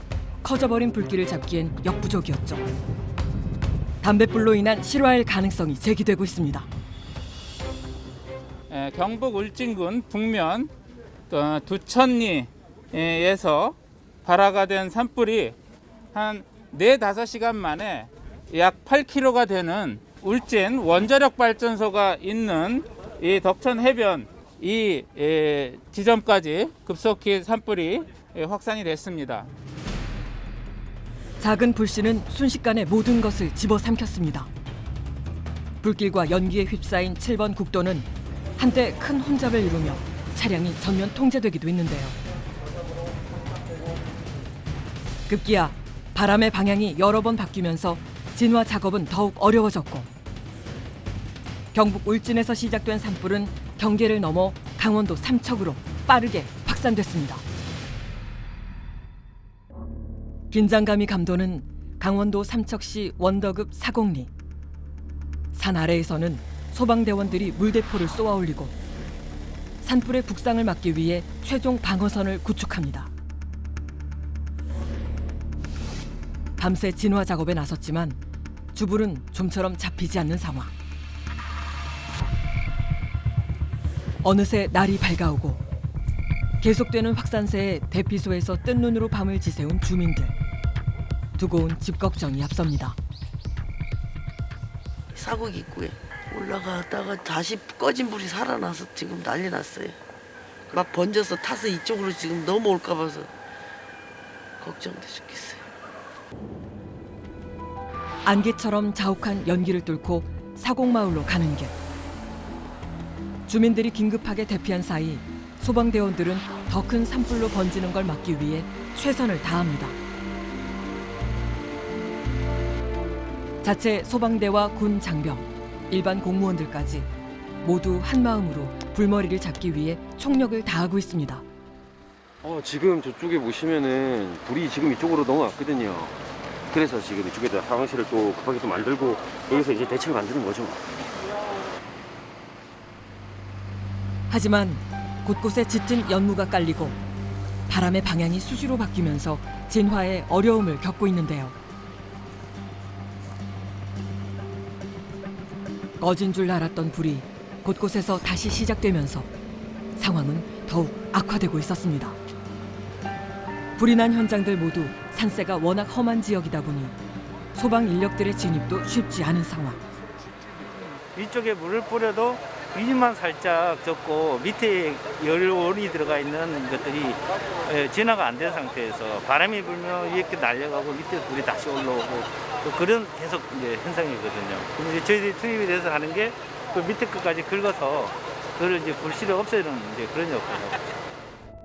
커져버린 불길을 잡기엔 역부족이었죠. 담뱃불로 인한 실화일 가능성이 제기되고 있습니다. 에, 경북 울진군 북면 또 두천리에서 발화가 된 산불이 한 4, 5시간 만에 약 8km가 되는 울진 원자력 발전소가 있는 이 덕천 해변 이 에, 지점까지 급속히 산불이 에, 확산이 됐습니다. 작은 불씨는 순식간에 모든 것을 집어삼켰습니다. 불길과 연기에 휩싸인 7번 국도는 한때 큰 혼잡을 이루며 차량이 전면 통제되기도 했는데요. 급기야 바람의 방향이 여러 번 바뀌면서 진화 작업은 더욱 어려워졌고 경북 울진에서 시작된 산불은 경계를 넘어 강원도 삼척으로 빠르게 확산됐습니다. 긴장감이 감도는 강원도 삼척시 원더급 사공리. 산 아래에서는 소방대원들이 물대포를 쏘아 올리고 산불의 북상을 막기 위해 최종 방어선을 구축합니다. 밤새 진화 작업에 나섰지만 주불은 좀처럼 잡히지 않는 상황. 어느새 날이 밝아오고 계속되는 확산세에 대피소에서 뜬 눈으로 밤을 지새운 주민들. 두고 온 집 걱정이 앞섭니다. 사국 입구에 올라가다가 다시 꺼진 불이 살아나서 지금 난리 났어요. 막 번져서 타서 이쪽으로 지금 넘어올까 봐서 걱정돼 죽겠어요. 안개처럼 자욱한 연기를 뚫고 사곡마을로 가는 길. 주민들이 긴급하게 대피한 사이 소방대원들은 더 큰 산불로 번지는 걸 막기 위해 최선을 다합니다. 자체 소방대와 군 장병, 일반 공무원들까지 모두 한 마음으로 불머리를 잡기 위해 총력을 다하고 있습니다. 어, 지금 저쪽에 보시면은 불이 지금 이쪽으로 넘어왔거든요. 그래서 지금 이쪽에다 상황실을 또 급하게 또 만들고 여기서 이제 대책을 만드는 거죠. 하지만 곳곳에 짙은 연무가 깔리고 바람의 방향이 수시로 바뀌면서 진화에 어려움을 겪고 있는데요. 꺼진 줄 알았던 불이 곳곳에서 다시 시작되면서 상황은 더욱 악화되고 있었습니다. 불이 난 현장들 모두 산세가 워낙 험한 지역이다 보니 소방 인력들의 진입도 쉽지 않은 상황. 위쪽에 물을 뿌려도 위만 살짝 젖고 밑에 열원이 들어가 있는 것들이 예, 진화가 안 된 상태에서 바람이 불면 이렇게 날려가고 밑에 불이 다시 올라오고 또 그런 계속 이제 현상이거든요. 그럼 이제 저희들이 투입이 돼서 하는 게 그 밑에 끝까지 긁어서 그걸 이제 불씨를 없애는 이제 그런 역할을 하고 있죠.